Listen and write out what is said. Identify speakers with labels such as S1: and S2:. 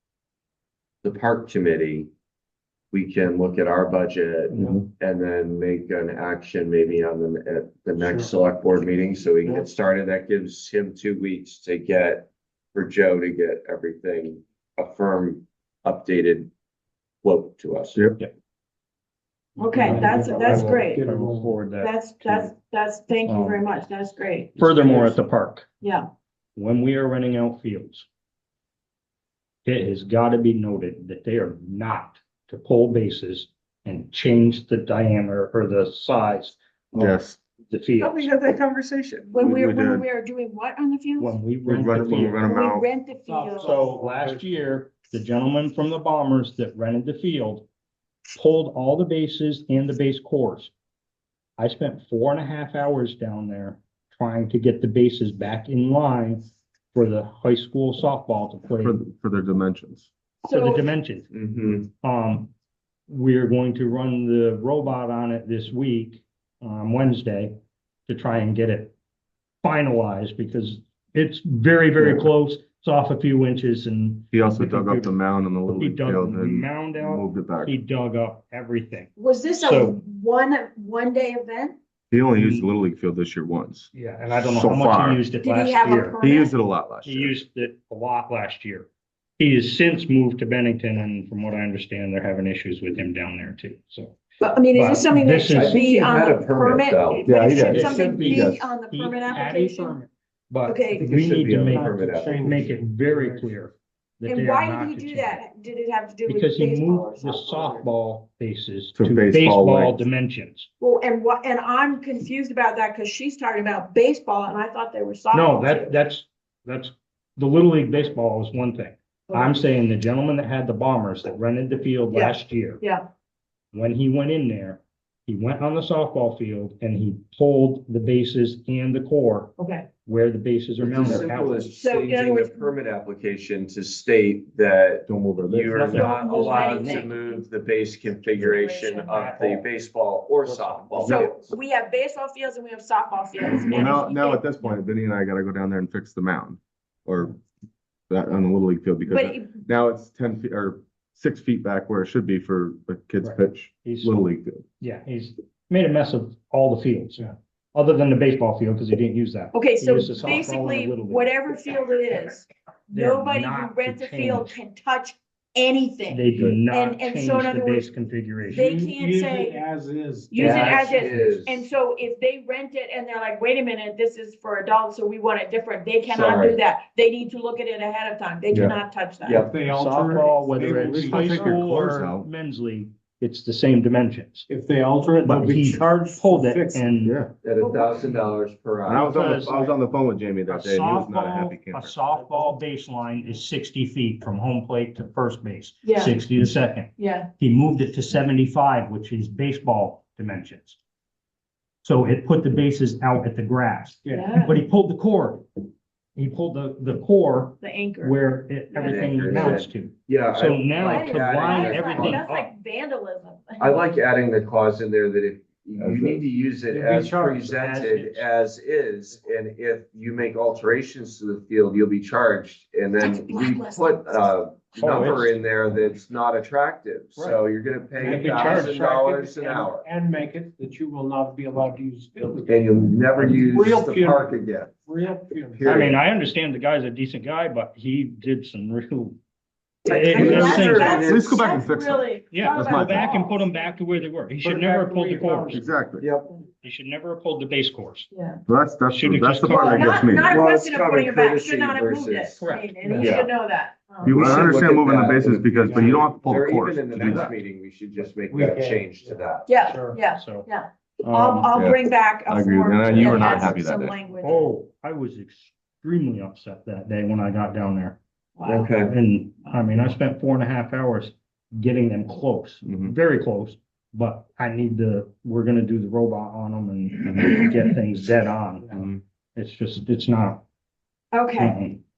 S1: the park committee, we can look at our budget
S2: Mhm.
S1: and then make an action maybe on the, at the next select board meeting, so we can
S2: Yeah.
S1: get started. That gives him two weeks to get, for Joe to get everything, a firm, updated quote to us.
S2: Yep.
S3: Okay, that's, that's great.
S2: I will forward that.
S3: That's, that's, that's, thank
S2: Um,
S3: you very much. That's great.
S2: Furthermore, at the park,
S3: Yeah,
S2: when we are renting out fields, it has got to be noted that they are not to pull bases and change the diameter or the size of
S4: Yes,
S2: the
S1: How we
S2: fields.
S1: had that conversation?
S3: when
S4: We-
S3: we're,
S4: we
S3: when
S4: did.
S3: we are doing what on the fields?
S2: When we
S4: we
S2: rent
S4: run,
S2: the
S4: when we
S2: field.
S4: run them
S3: We
S4: out,
S3: rent the fields.
S2: Oh, So last year, the gentleman from the Bombers that rented the field pulled all the bases and the base cores. I spent four and a half hours down there trying to get the bases back in line for the high school softball to play
S4: for, for their dimensions.
S2: for the
S3: So,
S2: dimensions.
S1: Mm-hmm.
S2: Um, we're going to run the robot on it this week, on Wednesday, to try and get it finalized because it's very, very close. It's off a few inches and
S4: He also dug up the mound on the little
S2: he
S4: league
S2: dug
S4: field
S2: the
S4: and
S2: mound out,
S4: moved it back.
S2: he dug up everything.
S3: was this a
S2: So-
S3: one, one day event?
S4: He only used the little league field this year once.
S2: Yeah, and I don't know
S4: So
S2: how much
S4: far.
S2: he used it
S3: Did
S2: last
S3: he have a
S2: year.
S3: permit?
S4: He used it a lot last
S2: He
S4: year.
S2: used it a lot last year. He has since moved to Bennington and from what I understand, they're having issues with him down there too, so.
S3: But, I mean, is
S2: But
S3: this something that
S2: this is- I
S3: should
S2: think
S1: he
S3: be on
S1: had a
S3: the
S1: permit,
S3: permit?
S1: though.
S4: Yeah, he
S3: Should
S4: did.
S3: something
S5: It should be,
S3: be
S5: yes.
S3: on the
S2: He
S3: permit
S2: had a
S3: application?
S2: permit, But
S3: Okay,
S2: we need to make,
S1: Permit application.
S2: make it very clear. that
S3: and
S2: they are
S3: why
S2: not
S3: did
S2: to
S3: he do
S2: change.
S3: that? Did it have to do with
S2: Because he
S3: baseball or
S2: moved the
S3: something?
S2: softball bases
S4: To
S2: to
S4: baseball
S2: baseball
S4: length.
S2: dimensions.
S3: Well, and what, and I'm confused about that because she's talking about baseball and I thought they were softball.
S2: No,
S3: too.
S2: that, that's, that's, the Little League baseball is one thing. I'm saying the gentleman that had the bombers that rented the field
S3: Yeah.
S2: last year.
S3: Yeah.
S2: When he went in there, he went on the softball field and he pulled the bases and the core
S3: Okay,
S2: where the bases are
S1: It's as
S2: mounted.
S1: simple
S2: out.
S1: as
S3: So, in other
S1: changing the
S3: words-
S1: permit application to state that
S4: Don't move it.
S1: you are
S2: nothing-
S1: not
S3: Don't move
S1: allowed to
S3: anything.
S1: move the base configuration of the baseball or softball.
S3: so
S1: fields.
S3: we have baseball fields and we have softball fields.
S4: Well,
S3: and
S4: now,
S3: he
S4: now
S3: did-
S4: at this point, Vinny and I gotta go down there and fix the mound or that on the little league field
S3: But,
S4: because
S3: it-
S4: now it's ten feet or six feet back where it should be for the kids
S2: Right.
S4: pitch,
S2: He's,
S4: little league field.
S2: yeah, he's made a mess of all the fields, yeah, other than the baseball field, because he didn't use that.
S3: okay, so
S2: Use the softball and the
S3: basically,
S2: Little League.
S3: whatever field it is,
S2: They're
S3: nobody who
S2: not to
S3: rents a field can
S2: change.
S3: touch anything.
S2: They do not
S3: And- and
S2: change
S3: so in
S2: the
S3: other words,
S2: base configuration.
S3: They can't say,
S5: As is.
S3: use it as
S1: That
S3: is.
S1: is-
S3: And so if they rent it and they're like, wait a minute, this is for adults, so we want it different, they cannot
S1: Sorry.
S3: do that. They need to look at it ahead of time. They
S4: Yeah.
S3: cannot touch that.
S1: Yeah.
S5: If they alter,
S2: Softball,
S5: it,
S2: whether
S5: they will
S2: it's
S5: be-
S4: I'll
S2: high
S4: take your
S2: school
S4: clothes
S2: or
S4: out.
S2: men's league, it's the same dimensions.
S5: if they alter it, they'll
S2: But
S5: be
S2: he
S5: charged
S2: pulled
S5: for
S2: it
S5: fixing.
S2: and
S4: Yeah.
S1: At a thousand dollars per
S4: And I
S1: hour.
S4: was on
S2: Because-
S4: the, I was on the phone with Jamie
S2: a
S4: that day and he was not a
S2: softball,
S4: happy
S2: a
S4: camper.
S2: softball baseline is sixty feet from home plate to first base,
S3: Yeah,
S2: sixty to second.
S3: yeah.
S2: He moved it to seventy-five, which is baseball dimensions. So it put the bases out at the grass,
S5: Yeah.
S2: but he pulled the core. He pulled the, the core
S3: The anchor.
S2: where it, everything mounts to.
S1: Yeah. I
S2: So now
S1: like
S2: to
S1: adding
S2: line
S1: that clause.
S2: everything up.
S3: That's like vandalism.
S1: I like adding the clause in there that if you need to use it
S5: You'll be
S1: as
S5: charged
S1: presented as is, and if you make alterations to the field, you'll be charged. And then
S3: That's
S1: we
S3: blacklisted.
S1: put uh, a
S5: Oh,
S1: number
S2: Oh, it's-
S1: in there that's not attractive, so you're gonna pay
S5: Make
S1: a
S5: it charged.
S1: thousand dollars an
S5: And-
S1: hour.
S5: And make it that you will not be allowed to use field.
S1: And you'll never use
S5: Real
S1: the
S5: funeral.
S1: park again.
S5: Real punitive.
S1: Here.
S2: I mean, I understand the guy's a decent guy, but he did some real.
S3: I
S2: It-
S3: mean,
S2: it was
S3: that's-
S2: things-
S3: that's-
S4: Let's go back and
S3: that's
S4: fix it.
S3: really-
S2: Yeah,
S3: that's
S2: let's
S4: my
S2: go back and put them back to where they were. He
S5: Put
S2: should
S5: it
S2: never
S5: back
S2: have
S5: to
S2: pulled the
S5: where you
S2: core.
S5: found it.
S4: Exactly.
S1: Yep.
S2: He should never have pulled the base course.
S3: Yeah.
S4: So That's, that's,
S2: Should've
S4: that's
S2: just
S4: the
S2: called
S4: part
S3: Well,
S4: that gets
S3: not,
S4: me.
S3: not a
S1: Well,
S3: question
S1: it's
S3: of putting
S1: common
S3: it back, should
S1: courtesy
S3: not have moved it,
S1: versus-
S2: Correct.
S3: and you
S4: Yeah.
S3: should know that. Um,
S4: You
S1: We should look
S4: understand
S1: at
S4: moving the
S1: that.
S4: bases because, but you don't have to pull
S1: Or
S4: the
S1: even
S4: course
S1: in the
S4: to do
S1: next
S4: that.
S1: meeting, we should just make
S5: We
S1: that
S5: can,
S1: change to that.
S3: Yeah,
S5: Sure.
S3: yeah,
S2: So.
S3: yeah. I'll,
S2: Um,
S3: I'll
S4: yeah.
S3: bring back
S4: I
S3: a
S4: agree with
S3: form
S4: you. And you were
S3: that
S4: not
S3: has
S4: happy that
S3: some
S4: day.
S3: language.
S2: oh, I was extremely upset that day when I got down there.
S3: Wow.
S1: Okay.
S2: And I mean, I spent four and a half hours getting them close,
S4: Mhm.
S2: very close. But I need to, we're gonna do the robot on them and get things dead on.
S4: Mhm.
S2: It's just, it's not. um,
S3: Okay,
S2: mm-mm.